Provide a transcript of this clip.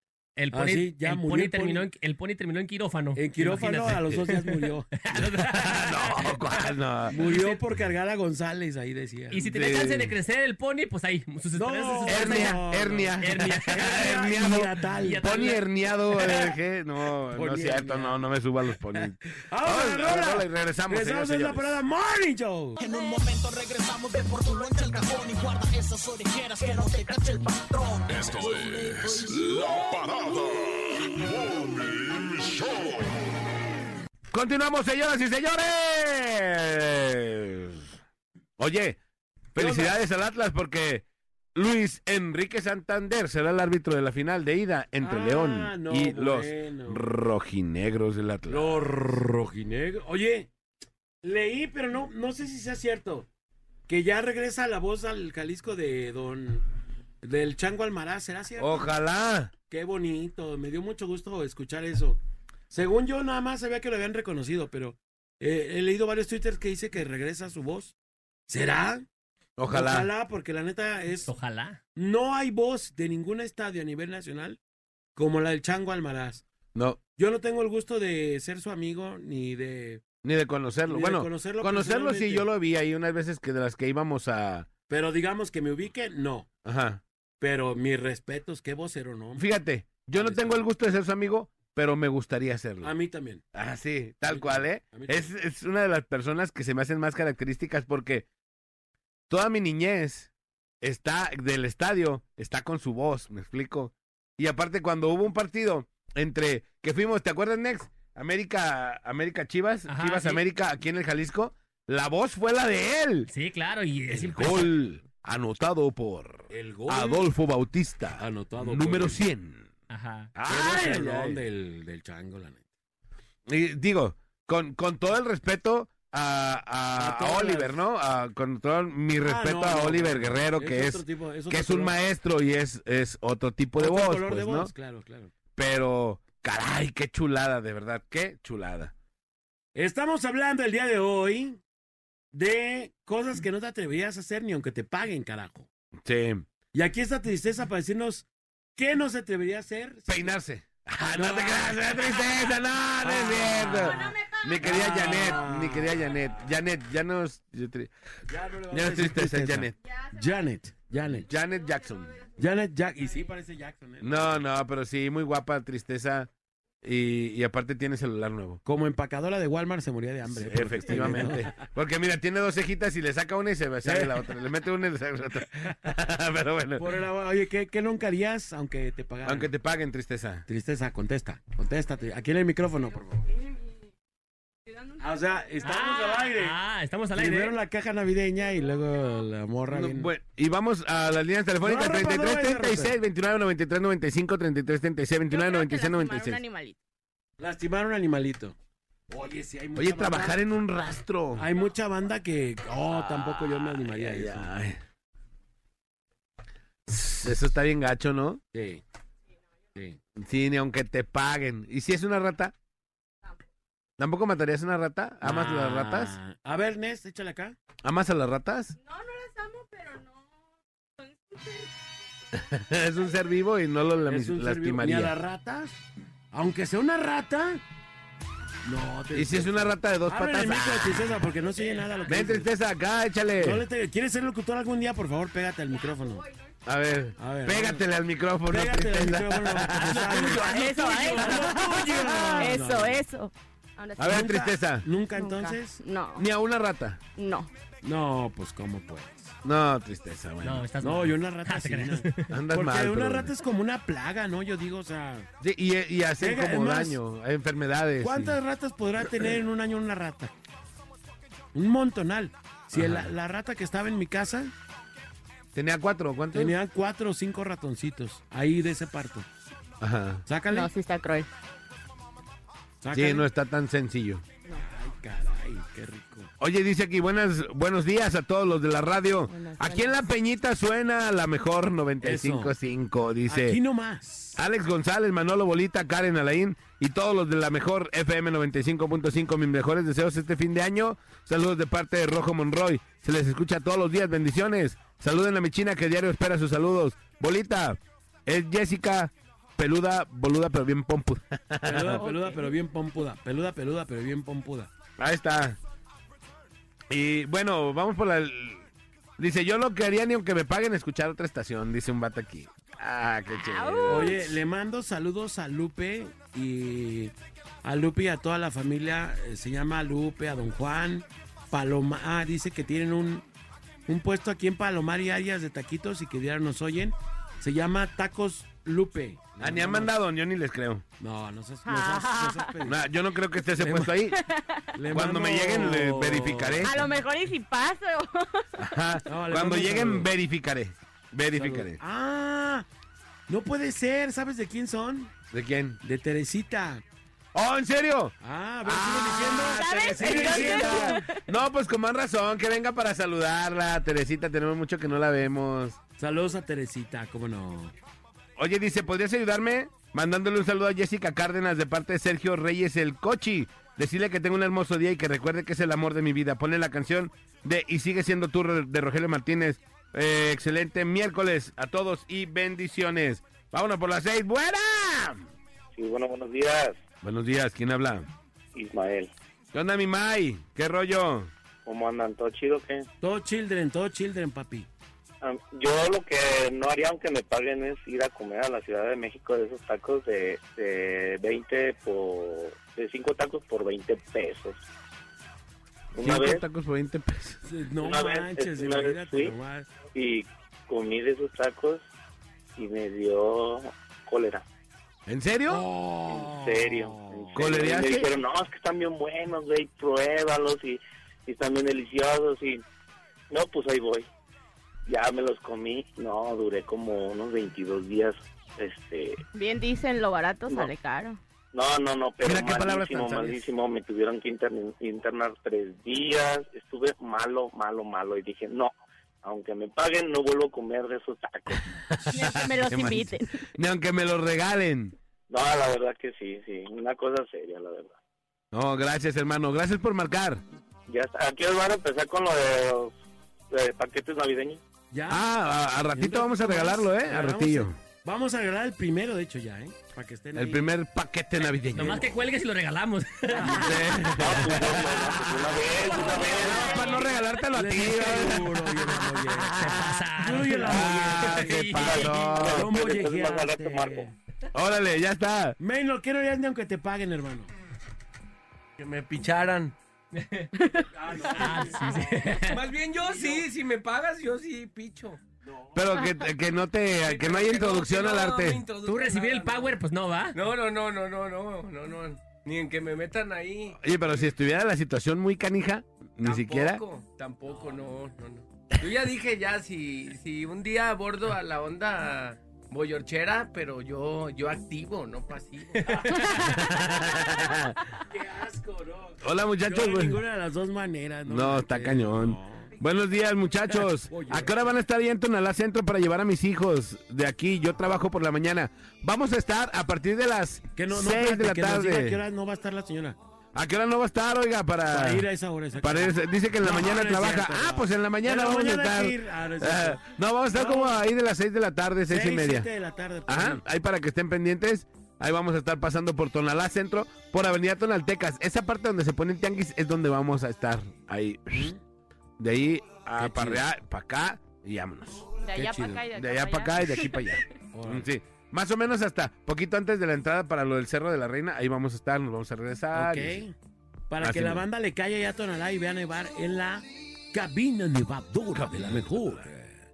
El Ah, pony, sí, ya el murió pony el pony. terminó en, el pony terminó en quirófano. en quirófano, a los dos días murió. no, ¿cuál? No. Murió por cargar a González, ahí decía. Y si tenía Sí. chance de crecer el pony, pues ahí. Sus No, esperanzas, sus Hernia, No, no. hernia. Hernia. Herniado. Natal. Pony herniado. eh, ¿qué? No, no Pony es cierto, herniado. no, no me suba a los ponis. ¡Vamos a la rola! y regresamos. Regresamos señores, en la señores. parada Morning Show. En un momento regresamos de por tu loncha al cajón y guarda esas orejeras que no te cache el patrón. Esto es La Parada Morning Show. Continuamos, señoras y señores. Oye, felicidades al Atlas porque Luis Enrique Santander será el árbitro de la final de ida entre Ah, León no, y bueno. los rojinegros del Atlas. Los rojinegros. Oye, leí, pero no, no sé si sea cierto. Que ya regresa la voz al Jalisco de don. del Chango Almaraz, ¿será cierto? Ojalá. Qué bonito, me dio mucho gusto escuchar eso. Según yo, nada más sabía que lo habían reconocido, pero Eh, he leído varios twitters que dice que regresa su voz. ¿Será? Ojalá. Ojalá, porque la neta es. Ojalá. No hay voz de ningún estadio a nivel nacional como la del Chango Almaraz. No, Yo no tengo el gusto de ser su amigo ni de. ni de conocerlo. ni de bueno, conocerlo, conocerlo sí, personalmente. yo lo vi ahí unas veces que de las que íbamos a... Pero digamos que me ubique, no. Ajá. Pero mis respetos, qué vocero, ¿no? Fíjate, yo no Ahí tengo está. el gusto de ser su amigo, pero me gustaría serlo. A mí también. Ah, sí, A tal mí cual, también, ¿eh? a mí Es, es una de las personas que se me hacen más características porque toda mi niñez está del estadio, está con su voz, ¿me explico? Y aparte cuando hubo un partido entre que fuimos, ¿te acuerdas, Nex? América, América Chivas, Ajá, Chivas sí. América aquí en el Jalisco, la voz fue la de él. Sí, claro, y es El impresionante. gol anotado por El gol Adolfo Bautista, anotado. por número el- 100. Ajá. Qué Ay, vocerón ay. Del, del Chango, la neta. Y digo, con, con todo el respeto a, a- A a todas Oliver, las- ¿no? A- con todo mi Ah, respeto no, a no, Oliver no, no. Guerrero, que es, otro tipo, es que otro es un color. maestro y es, es otro tipo de Otro voz, color pues, de ¿no? voz, claro, claro. Pero, caray, qué chulada, de verdad, qué chulada. Estamos hablando el día de hoy de cosas que no te atreverías a hacer ni aunque te paguen, carajo. Sí. Y aquí está tristeza para decirnos qué no se atrevería a hacer. si- Peinarse. Ah, no, No. te creas, me da tristeza, no, no es cierto. Ah. Mi querida Ah. Janet, mi querida Janet. Janet, ya no es, ya tri- Ya no le ya vamos no a es decir tristeza, es Janet. Janet, Janet. Janet Jackson. Janet Jack. Y sí, parece Jackson. ¿eh? No, no, pero sí, muy guapa, tristeza. Y, y aparte tiene celular nuevo. Como empacadora de Walmart se moría de Sí, hambre. porque efectivamente. Porque mira, tiene dos cejitas y le saca una y se sale la otra. Le mete una y le sale la otra. Pero bueno, Por el agua- oye, ¿qué, ¿qué nunca harías aunque te pagaran? aunque te paguen tristeza. Tristeza, contesta, contéstate. Aquí en el micrófono, por favor. Ah, O sea, estamos Ah, al aire. Ah, estamos al aire. Primero la caja navideña y luego la morra. No, bien- bueno, y vamos a las líneas telefónicas No, Rafa, 33 no, no, 36 29 93 95 33 36 29 96 Un 96. animalito. Lastimar un animalito. Oye, sí, hay mucha Oye, banda- trabajar en un rastro. Hay mucha banda que. Oh, tampoco yo me Ay, animaría a ay, eso. ay. Eso está bien gacho, ¿no? Sí. Sí. Sí, ni aunque te paguen. ¿Y si es una rata? ¿Tampoco matarías una rata? ¿Amas Ah. las ratas? A ver, Nes, échale acá. ¿Amas a las ratas? No, no las amo, pero no. son súper- es un ser vivo y no lo lami- Es un ser vivo. Ni a lastimaría. las ratas. Aunque sea una rata. No, te Y si es una rata de dos Ábrele patas. el micro, ¡ah! tristeza, porque no se oye nada lo que Ven, dices. tristeza, acá, échale. No le te- ¿Quieres ser locutor algún día? Por favor, pégate al micrófono. A ver, A ver, pégatele al micrófono, Pégate al tristeza. micrófono. Eso, eh. No, Eso, no. eso. Ahora sí. A ver, Nunca- tristeza. ¿Nunca Nunca. entonces? No, Ni a una rata. no. No, pues cómo puedes. No, tristeza, bueno. No, estás No, mal. yo una rata Ah, te sí, no. creas. Andas Porque mal. una pero rata es como una plaga, ¿no? Yo digo, o sea, bueno. Sí, y, y hacen Venga, como es más, daño, enfermedades. ¿cuántas y- ratas podrá tener en un año una rata? Un montonal. Si la, la rata que estaba en mi casa Tenía cuatro, ¿cuántos? tenía cuatro o cinco ratoncitos ahí de ese parto. Ajá. Sácale, No, sí está cruel. sácale. Sí, no está tan sencillo. Ay, caray, qué rico. Oye, dice aquí, buenas, buenos días a todos los de la radio. Aquí en La Peñita suena la mejor 95.5, dice. Aquí nomás. Alex González, Manolo Bolita, Karen Alain y todos los de la mejor FM 95.5. Mis mejores deseos este fin de año. Saludos de parte de Rojo Monroy. Se les escucha todos los días. Bendiciones. Saluden a mi china que diario espera sus saludos. Bolita, es Jessica, peluda, boluda, pero bien pompuda. Peluda, peluda, pero bien pompuda. Peluda, peluda, pero bien pompuda. Ahí está. Y bueno, vamos por la. Dice, yo lo que haría ni aunque me paguen escuchar otra estación, dice un vato aquí. Ah, qué chido. Oye, le mando saludos a Lupe y a Lupe y a toda la familia. Eh, Se llama Lupe, a don Juan. Paloma, ah, dice que tienen un, un puesto aquí en Palomar y Arias de taquitos y que ya nos oyen. Se llama Tacos Lupe. Ah, ni han mandado, yo ni les creo. No, no seas, no seas- no seas pedido. No, yo no creo que esté ese Le puesto ahí. Le Cuando me mando- lleguen, le verificaré. A lo mejor y si paso. Ajá. No, le mando Cuando lleguen, saludos. verificaré. Verificaré. Saludos. Ah, no puede ser. ¿Sabes de quién son? ¿De quién? De Teresita. ¡Oh, en serio! Ah, a ver, sigue diciendo. Ah, ¿Sabes? Teresita. Entonces- No, pues con más razón, que venga para saludarla. Teresita, tenemos mucho que no la vemos. Saludos a Teresita, cómo no. Oye, dice, ¿podrías ayudarme? Mandándole un saludo a Jessica Cárdenas de parte de Sergio Reyes el Cochi. Decirle que tenga un hermoso día y que recuerde que es el amor de mi vida. Pone la canción de Y sigue siendo tú de Rogelio Martínez. Eh, excelente miércoles a todos y bendiciones. Vámonos por las seis. ¡Buena! Sí, bueno, buenos días, Buenos días, ¿quién habla? Ismael. ¿Qué onda, mi Mai? ¿Qué rollo? ¿Cómo andan? ¿Todo chido o qué? Todo children, todo children, papi. Ah, Yo lo que no haría aunque me paguen es ir a comer a la Ciudad de México de esos tacos de, de 20 por... de 5 tacos por 20 pesos. Una Cinco vez tacos por 20 pesos. No Una vez, manches, una vez imagínate fui. nomás. y comí de esos tacos y me dio cólera. ¿En serio? Oh. En serio. en serio. ¿Colereaste? Y Me dijeron, no, es que están bien buenos, güey, pruébalos y, y están bien deliciosos y... No, pues ahí voy. Ya me los comí. No, duré como unos 22 días, este... Bien dicen, lo barato No. sale caro. No, no, no, pero Mira qué palabras malísimo, tan sabias. malísimo. Me tuvieron que intern- internar tres días. Estuve malo, malo, malo. Y dije, no, aunque me paguen, no vuelvo a comer de esos tacos. Que me los Qué mal. inviten. Ni aunque me lo regalen. No, la verdad que sí, sí. Una cosa seria, la verdad. No, gracias, hermano. Gracias por marcar. Ya está. Aquí os van a empezar con lo de los eh, paquetes navideños. Ya. Ah, a, a ratito vamos a Entonces, regalarlo, ¿eh? ya, A vamos ratillo. Vamos a regalar el primero, de hecho, ya, ¿eh? Para que estén El ahí. primer paquete navideño. Nomás que cuelgues y lo regalamos. No, pues, no, no, pues, una vez, una vez. Para no regalártelo a Le ti. dije, ¿verdad? "Duro, oye, la mollera". Duro y el Ah, amor. qué pasó. ¿Cómo Entonces, es más llegaste? barato, Marco. Órale, ya está. Men, no quiero ir ni aunque te paguen, hermano. Que me picharan. Ah, sí, sí. Más bien yo sí, si me pagas, yo sí picho. Pero que, que no te, que no haya introducción no, al no me arte. introduzcan Tú recibir el nada, power, pues no va. No, no, no, no, no, no, no, no. Ni en que me metan ahí. Oye, pero si estuviera la situación muy canija, ni Tampoco, siquiera. Tampoco, no, no, no. Yo ya dije ya, si, si un día abordo a la onda boyorchera, pero yo, yo activo, no pasivo. Qué asco, ¿no? Hola, Yo muchachos. de güey. ninguna de las dos maneras, ¿no? No, está cañón. Buenos días, muchachos. Oye. ¿A qué hora van a estar ahí en Tonalá Centro para llevar a mis hijos de aquí? Yo trabajo por la mañana. Vamos a estar a partir de las Que no, no, 6 espérate, de la que nos diga a qué tarde. hora no va a estar la señora. ¿A qué hora no va a estar, oiga, para... Para ir a esa hora. exacto. Ah. para ir- dice que en la No, mañana no es trabaja. cierto, ah, no. pues en la mañana En la vamos mañana a estar. hay que ir. Ah, no es Ah, cierto. no, vamos a estar No. como ahí de las 6 de la tarde, 6 y Seis, media. siete de la tarde. por Ajá, ahí. ahí para que estén pendientes. Ahí vamos a estar pasando por Tonalá Centro, por Avenida Tonaltecas. Esa parte donde se pone el tianguis es donde vamos a estar. Ahí. De ahí a para allá, para acá y vámonos. De Qué allá chido. para acá y de, De allá para acá y de aquí para allá. Mm, Órale. Sí. Más o menos hasta poquito antes de la entrada para lo del Cerro de la Reina. Ahí vamos a estar, nos vamos a regresar. y así. Ok. Para Así que la mero. banda le calle ya a Tonalá y vea nevar en la cabina nevadora de la mejor.